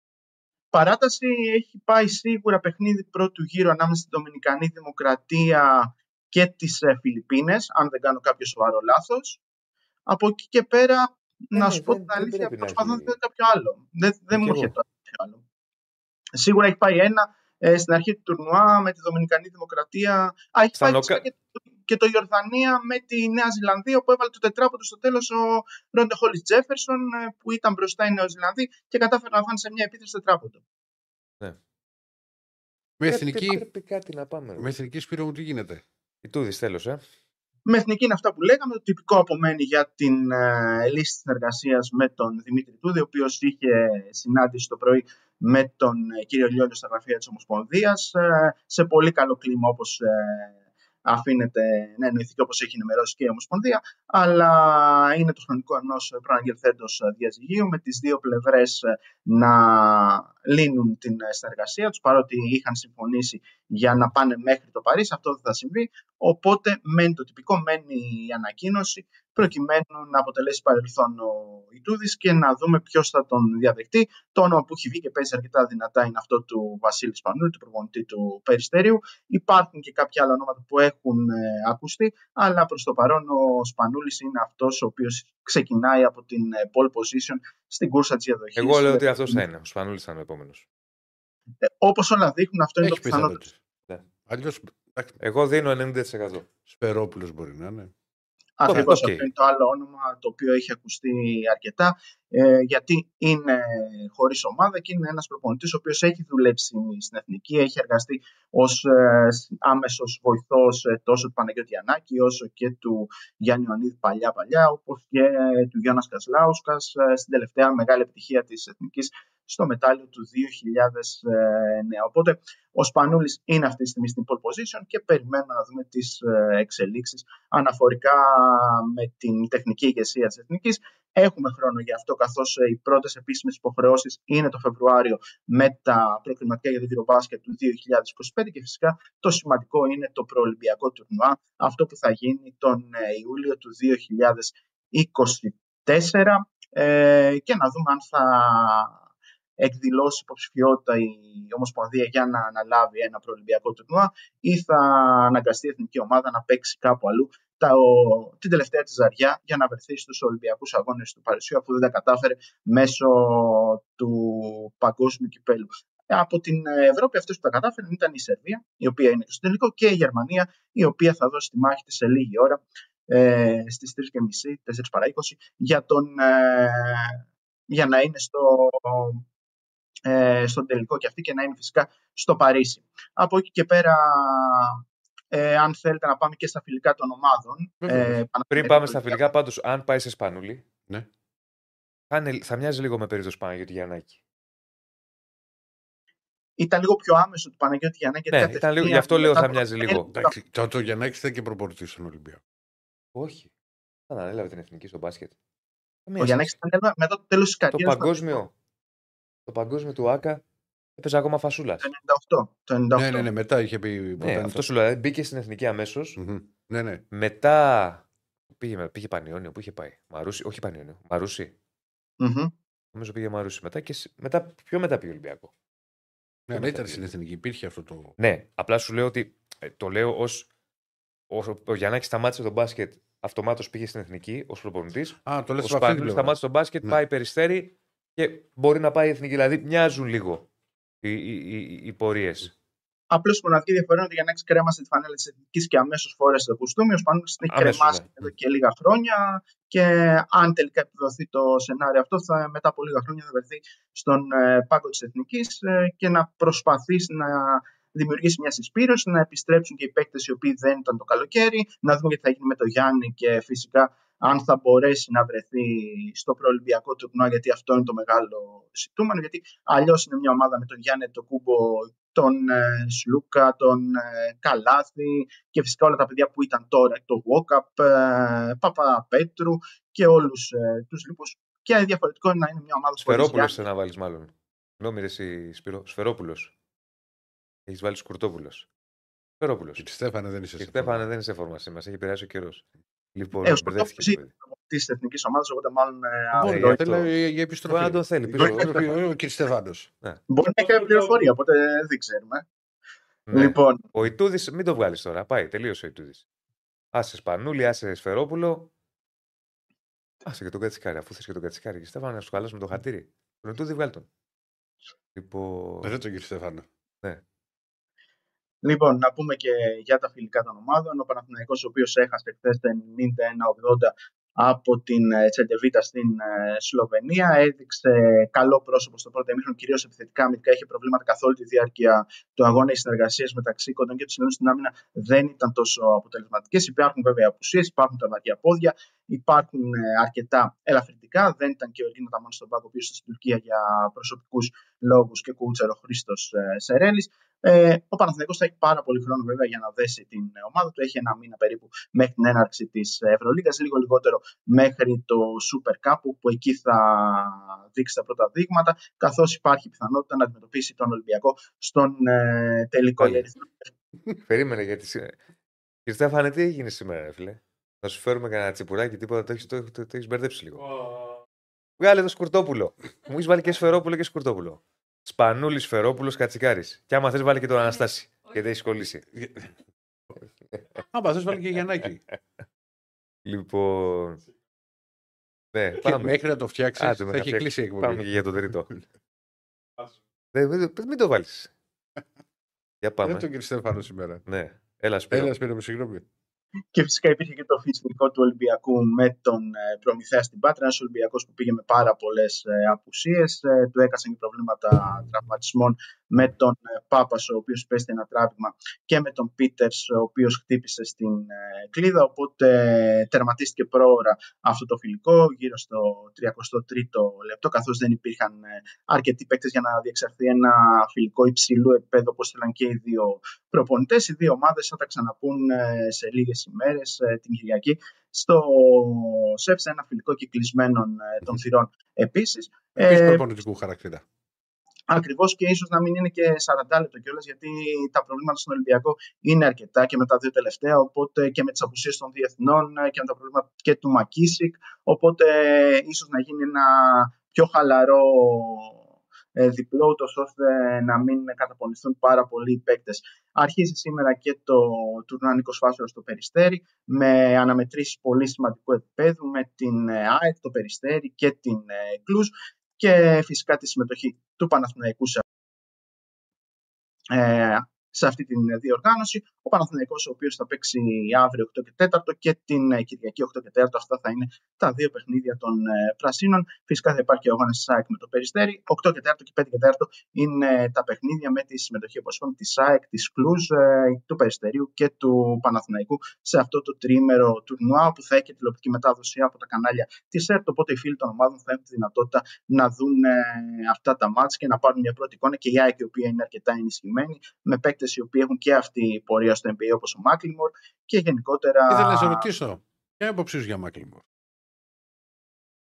παράταση έχει πάει σίγουρα παιχνίδι πρώτου γύρου ανάμεσα στην Δομινικανή Δημοκρατία και τις ε, Φιλιππίνες, αν δεν κάνω κάποιο σοβαρό λάθος. Από εκεί και πέρα, ε, να σου πω την αλήθεια, προσπαθώ να δω κάποιο άλλο. Δεν, δεν μου έρχεται κάποιο άλλο. Σίγουρα έχει πάει ένα ε, στην αρχή του τουρνουά με τη Δομινικανή Δημοκρατία. Α, έχει πάει και, και το Ιορδανία με τη Νέα Ζηλανδία, που έβαλε το τετράποτο στο τέλος ο Ρόντε Χόλις Τζέφερσον, ε, που ήταν μπροστά οι Νεοζηλανδοί και κατάφερε να φάνε σε μια επίθεση τετράποτο. Ναι. Με εθνική, πρέπει κάτι να πάμε. Με εθνική Σπύρο μου τι γίνεται; Η Τούδης τέλος, ε. Με εθνική είναι αυτά που λέγαμε. Το τυπικό απομένει για την ε, λύση συνεργασίας με τον Δημήτρη Τούδη, ο οποίος είχε συνάντηση το πρωί με τον ε, κύριο Λιόλιο στα γραφεία της Ομοσπονδίας. Ε, σε πολύ καλό κλίμα, όπως ε, αφήνεται να εννοηθεί όπως έχει ενημερώσει και η Ομοσπονδία, αλλά είναι το χρονικό ενός προαναγγελθέντο διαζυγίου με τις δύο πλευρές να λύνουν την συνεργασία τους, παρότι είχαν συμφωνήσει για να πάνε μέχρι το Παρίσι. Αυτό δεν θα συμβεί. Οπότε μένει το τυπικό, μένει η ανακοίνωση προκειμένου να αποτελέσει παρελθόν ο Ιτούδης και να δούμε ποιος θα τον διαδεχτεί. Το όνομα που έχει βγει και παίζει αρκετά δυνατά είναι αυτό του Βασίλη Σπανούλη, του προπονητή του Περιστέριου. Υπάρχουν και κάποια άλλα ονόματα που έχουν ε, ακουστεί, αλλά προς το παρόν ο Σπανούλης είναι αυτός ο οποίος ξεκινάει από την ε, pole position στην κούρσα της διαδοχής. Εγώ λέω ότι αυτός θα είναι. Ο Σπανούλης θα είναι ο επόμενος. Ε, όπως όλα δείχνουν, αυτό είναι Έχει το πιθανότερο. πιθανότητε. Ναι. Αλλιώς Εγώ δίνω 90%. Σπερόπουλος μπορεί να είναι. Ακριβώς οκ. αυτό είναι το άλλο όνομα το οποίο έχει ακουστεί αρκετά. Ε, γιατί είναι χωρίς ομάδα και είναι ένας προπονητής ο οποίος έχει δουλέψει στην εθνική, έχει εργαστεί ως ε, άμεσος βοηθός τόσο του Παναγιώτη Γιαννάκη όσο και του Γιάννη Ιωαννίδη παλιά-παλιά, όπως και του Γιώνας Κασλάουσκας στην τελευταία μεγάλη επιτυχία της εθνικής στο μετάλλιο του 2009. Οπότε ο Σπανούλης είναι αυτή τη στιγμή στην pole position και περιμένουμε να δούμε τις ε, εξελίξεις αναφορικά με την τεχνική ηγεσία της Εθνικής. Έχουμε χρόνο για αυτό καθώς ε, οι πρώτες επίσημες υποχρεώσεις είναι το Φεβρουάριο με τα προκριματικά για το Eurobasket του 2025 και φυσικά το σημαντικό είναι το προολυμπιακό τουρνουά, αυτό που θα γίνει τον ε, Ιούλιο του 2024 ε, και να δούμε αν θα εκδηλώσει υποψηφιότητα η Ομοσπονδία για να αναλάβει ένα προολυμπιακό τουρνουά ή θα αναγκαστεί η εθνική ομάδα να παίξει κάπου αλλού τα, ο, την τελευταία της ζαριά για να βρεθεί στους Ολυμπιακούς Αγώνες του Παρισιού αφού δεν τα κατάφερε μέσω του παγκόσμιου κυπέλου. Από την Ευρώπη αυτές που τα κατάφεραν ήταν η Σερβία, η οποία είναι και στο τελικό, και η Γερμανία, η οποία θα δώσει τη μάχη της σε λίγη ώρα ε, στις 3.30, 4 παρά 20, για, τον, ε, για να είναι στο, ε, στον τελικό και αυτή και να είναι φυσικά στο Παρίσι. Από εκεί και πέρα, ε, αν θέλετε να πάμε και στα φιλικά των ομάδων. Βεβαίως. Ε, Πριν Παναθηναϊκός πάμε στα Ολυμπιακός. φιλικά, πάντως, αν πάει σε Σπανούλη, Ναι. θα, είναι- θα μοιάζει λίγο με περίπτωση Παναγιώτη Γιαννάκη. Ήταν λίγο πιο άμεσο του Παναγιώτη Γιαννάκη. Ναι, γιατί ήταν λίγο- κατευθείαν γι' αυτό λέω θα μετά μοιάζει από- λίγο. Εντάξει, το, το Γιαννάκη ήταν και προπορτή στον Ολυμπιακό. Όχι. Θα ανέλαβε την εθνική στο μπάσκετ. Ο Καμία Γιαννάκης σχέση. ήταν μετά το τέλος της Το καριέρας του παγκόσμιο, το παγκόσμιο του ΑΚΑ έπαιζε ακόμα φασούλας. το 98. Το 98. Ναι, ναι, ναι, μετά είχε πει. Ναι, όταν αυτό σου λέω. δηλαδή, Μπήκε στην εθνική αμέσως. Μμμ. Ναι, ναι. Μετά. Πήγε, πήγε Πανιόνιο, πού είχε πάει. Μαρούσι, όχι Πανιόνιο. Μαρούσι. Μμμ. Νομίζω πήγε Μαρούσι. Μετά και σ- μετά, πιο μετά πήγε Ολυμπιακό. Ναι, μετά αλλά ήταν πήγε. στην εθνική. Υπήρχε αυτό το. Ναι, απλά σου λέω ότι ε, το λέω ως. Ο, ο Γιαννάκης σταμάτησε τον μπάσκετ, αυτομάτως πήγε στην εθνική ως προπονητής. Α, το Ο λε από αυτή την Σπανούλη πλευρά. σταμάτησε τον μπάσκετ, Ναι. πάει περιστέρι και μπορεί να πάει η εθνική. Δηλαδή μοιάζουν λίγο οι, οι, οι, οι πορείες. Απλώς η μοναδική διαφορά είναι ότι για να έχεις κρέμασε τη φανέλα της εθνικής και αμέσως φόρεσε το κουστούμι. Ο Σπανούλης την έχει Αμέσως, κρεμάσει ναι. εδώ και λίγα χρόνια. Και αν τελικά επιβεβαιωθεί το σενάριο αυτό, θα, μετά από λίγα χρόνια θα βρεθεί στον ε, πάγκο της εθνικής και να προσπαθήσει να δημιουργήσει μια συσπήρωση, να επιστρέψουν και οι παίκτες οι οποίοι δεν ήταν το καλοκαίρι, να δούμε τι θα γίνει με τον Γιάννη και φυσικά αν θα μπορέσει να βρεθεί στο προολυμπιακό τουρνουά, γιατί αυτό είναι το μεγάλο ζητούμενο. Γιατί αλλιώς είναι μια ομάδα με τον Γιάννη, τον Κούμπο, τον ε, Σλούκα, τον ε, Καλάθη και φυσικά όλα τα παιδιά που ήταν τώρα, το Βόκαπ, ε, Παπαπέτρου και όλους ε, τους λοιπούς. Και διαφορετικό είναι να είναι μια ομάδα χωρίς Σφερόπουλος Γιάννη. θε να βάλεις, μάλλον. Συγγνώμη, ρε, εσύ, Σπύρο. Σφερόπουλος. Έχεις βάλει Σκουρτόπουλος. Σφερόπουλος. Και τη Στέφανε δεν είσαι Και σε Στέφανε φόρμα. δεν είσαι φόρμα μα έχει επηρεάσει ο καιρός. Λοιπόν, Ε, ο μπερδεύτηκε Σκουρτόπουλος το παιδί. της εθνικής ομάδας, οπότε μάλλον ε, Μπορεί, γι' για, αυτό. θέλω, για, για επιστροφή. Μπορεί να τον θέλει Για πίσω. επιστροφή, Ο κ. Στεφάνο. μπορεί να έχει κάποια πληροφορία, οπότε δεν ξέρουμε. Ναι. Λοιπόν, Ο Ιτούδης, μην το βγάλεις τώρα. Πάει, τελείωσε ο Ιτούδης. Άσε Σπανούλη, άσε Σφερόπουλο. Άσε και τον Κατσικάρη. Αφού θες και τον Κατσικάρη, και Στέφανε να σου χαλάσουμε το χατήρι. Τον Ιτούδη, βγάλει τον. Λοιπόν. Δεν τον κ. Στεφάνο. Λοιπόν, να πούμε και για τα φιλικά των ομάδων. Ο Παναθηναϊκός, ο οποίος έχασε χθες το 91-80 από την ε, Τσεντεβίτα στην ε, Σλοβενία. Έδειξε καλό πρόσωπο στο πρώτο ημίχρονο, κυρίως επιθετικά αμυντικά. Είχε προβλήματα καθ' όλη τη διάρκεια του αγώνα. Οι συνεργασίες μεταξύ κοντών και του συνόλου στην άμυνα δεν ήταν τόσο αποτελεσματικές. Υπάρχουν βέβαια απουσίες, υπάρχουν τα βαριά πόδια, υπάρχουν ε, αρκετά ελαφρυντικά. Δεν ήταν και ο Εργίνο Ταμόν στον πάγκο, ο οποίος ήταν στην Τουρκία για προσωπικούς λόγους και κούτσερο Χρήστος Σερέλης. Ε, ο Παναθηναϊκός θα έχει πάρα πολύ χρόνο βέβαια για να δέσει την ε, ομάδα του. Έχει ένα μήνα περίπου μέχρι την έναρξη της Ευρωλίγα, λίγο λιγότερο μέχρι το Super Cup, που εκεί θα δείξει τα πρώτα δείγματα, καθώς υπάρχει πιθανότητα να αντιμετωπίσει τον Ολυμπιακό στον ε, τελικό. Πάλι. Η Ερυθρό- Περίμενε γιατί. συ- Και Στέφανε, τι έγινε σήμερα, ρε φίλε; Θα σου φέρουμε κανένα τσιπουράκι, τίποτα, το έχεις το, το, το έχεις μπερδέψει λίγο. Βγάλε το σκουρτόπουλο. Μου έχεις βάλει και σφερόπουλο και σκουρτόπουλο. Σπανούλης, σφερόπουλο, κατσικάρης. Και άμα θες, βάλει και τον Αναστάση. Γιατί έχει κολλήσει. Άμα θες βάλει και Γιαννάκη. Λοιπόν. Ναι, και πάμε. μέχρι να το φτιάξεις, Άντε, θα με να έχει φτιάξεις. κλείσει η Πάμε εκπομπή. και για το τρίτο. Δεν μην, το- μην το βάλεις. Για πάμε. Δεν τον κύριο Στέφανο σήμερα. Ναι, έλα Σπύρο. Έλα, Σπύρο μου, συγγνώμη. Και φυσικά υπήρχε και το φυσικό του Ολυμπιακού με τον ε, Προμηθέα στην Πάτρα. Ένας Ολυμπιακός που πήγε με πάρα πολλές απουσίες. Του έκασαν και προβλήματα τραυματισμών με τον ε, Πάπας, ο οποίος πέστη ένα τράβημα, και με τον Πίτερς, ο οποίος χτύπησε στην ε, κλίδα. Οπότε ε, τερματίστηκε πρόωρα αυτό το φιλικό, γύρω στο 33ο λεπτό, καθώς δεν υπήρχαν ε, αρκετοί παίκτες για να διεξαχθεί ένα φιλικό υψηλού επίπεδου, όπως θέλαν και οι δύο προπονητές. Οι δύο ομάδες θα τα ξαναπούν ε, σε λίγες ημέρες την Κυριακή στο ΣΕΦ σε ένα φιλικό κυκλισμένων ε, των θυρών επίσης. Επίσης Ε, προπονητικού χαρακτήρα. Ακριβώς και ίσως να μην είναι και 40 λεπτό κιόλας, γιατί τα προβλήματα στον Ολυμπιακό είναι αρκετά και με τα δύο τελευταία. Οπότε και με τις απουσίες των διεθνών ε, και με τα προβλήματα και του Μακίσικ. Οπότε ίσως να γίνει ένα πιο χαλαρό ε, διπλό, ούτως ώστε να μην καταπονηθούν πάρα πολλοί οι παίκτες. Αρχίζει σήμερα και το τουρνουά Νίκος Φάσορος στο Περιστέρι με αναμετρήσεις πολύ σημαντικού επίπεδου με την ε, ΑΕΚ, το Περιστέρι και την ε, Κλουζ και φυσικά τη συμμετοχή του Παναθηναϊκού σε, ε, σε αυτή την διοργάνωση. Ο Παναθηναϊκός ο οποίος θα παίξει αύριο 8 και 4 και την ε, Κυριακή 8 και 4. Αυτά θα είναι τα δύο παιχνίδια των ε, Πρασίνων. Φυσικά θα υπάρχει και ο αγώνας της ΣΑΕΚ με το Περιστέρι. 8 και 4 και 5 και 4 είναι τα παιχνίδια με τη συμμετοχή όπως είπαμε, της ΣΑΕΚ, της Κλουζ, ε, του Περιστερίου και του Παναθηναϊκού σε αυτό το τρίμερο τουρνουά που θα έχει και τηλεοπτική μετάδοση από τα κανάλια της ΕΡΤ. Οπότε οι φίλοι των ομάδων θα έχουν τη δυνατότητα να δουν ε, αυτά τα μάτς και να πάρουν μια πρώτη εικόνα. Και η ΑΕΚ η οποία είναι αρκετά ενισχυμένη με παίκτες οι οποίοι έχουν και αυτή η πορεία στο NBA όπως ο Μάκλιμορ και γενικότερα. Ήθελα να σε ρωτήσω. Ποια είναι η άποψή σου για Μάκλιμορ.